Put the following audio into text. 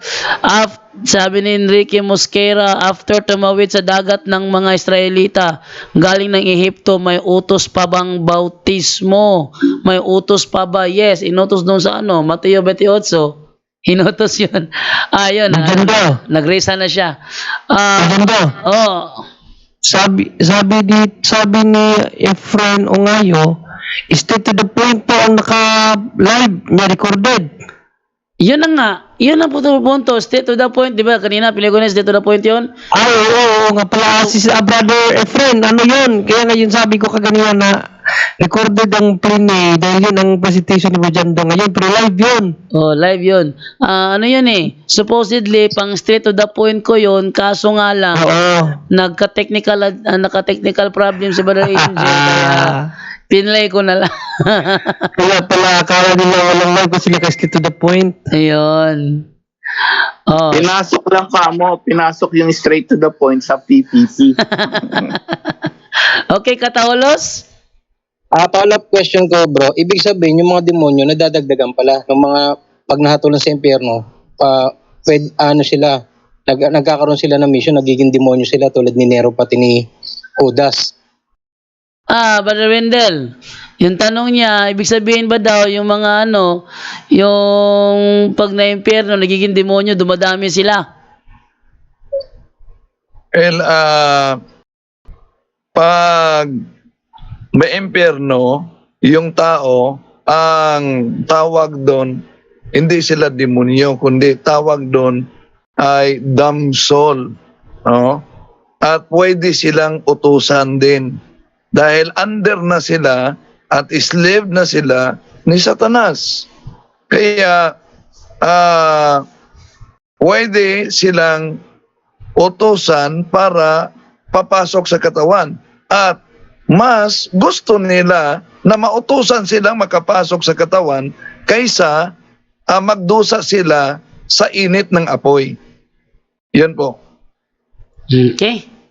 af, sabi ni Enrique Mosquera, after tumawid sa dagat ng mga Israelita, galing ng Ehipto, may utos pa bang bautismo? May utos pa ba? Yes, inutos doon sa ano, Mateo 28. Inutos yun. Ah, yun. Nandiyan ah. Nag-raise na siya. Ah, Ganun daw. oh, Sabi, sabi, di, sabi ni Efren Ongayo, straight to the point po ang naka-live, na recorded. yun na nga. Yun ang puto punto. Stay to the point. Di ba? Kanina, pili ko na stay to the point yun. Ay, oo, oo, nga pala si ah, brother Efren, ano yun? Kaya ngayon sabi ko kaganina na recorded ang plane dahil yun ang presentation ni Bojando ngayon, pero live yun. Oh, live yun. Ah, ano yun eh. Supposedly, pang straight to the point ko yun. Kaso nga lang, Oo. nagka-technical, ah, naka-technical problem si Brother Angel. kaya, Ah, pinlay ko na lang. kaya pala, akala nila walang live kasi sila kasi to the point. Ayun. Oh, Pinasok lang ka mo, pinasok yung straight to the point sa PPP. okay, Kataholos? Ah, follow-up question ko, bro. Ibig sabihin, yung mga demonyo, nadadagdagan pala. Yung mga, pag nahatulan sa impyerno, pa, pwede, ano sila, nag, nagkakaroon sila ng mission, nagiging demonyo sila tulad ni Nero pati ni Judas. Ah, Brother Wendell, yung tanong niya, ibig sabihin ba daw yung mga ano, yung pag na-impyerno, nagiging demonyo, dumadami sila? El, ah, pag may impyerno, yung tao, ang tawag doon, hindi sila demonyo, kundi tawag doon ay damsol. No? At pwede silang utusan din. Dahil under na sila at slave na sila ni Satanas. Kaya ah pwede silang utosan para papasok sa katawan. At mas gusto nila na mautusan silang makapasok sa katawan kaysa ah, magdusa sila sa init ng apoy. Yan po. Okay.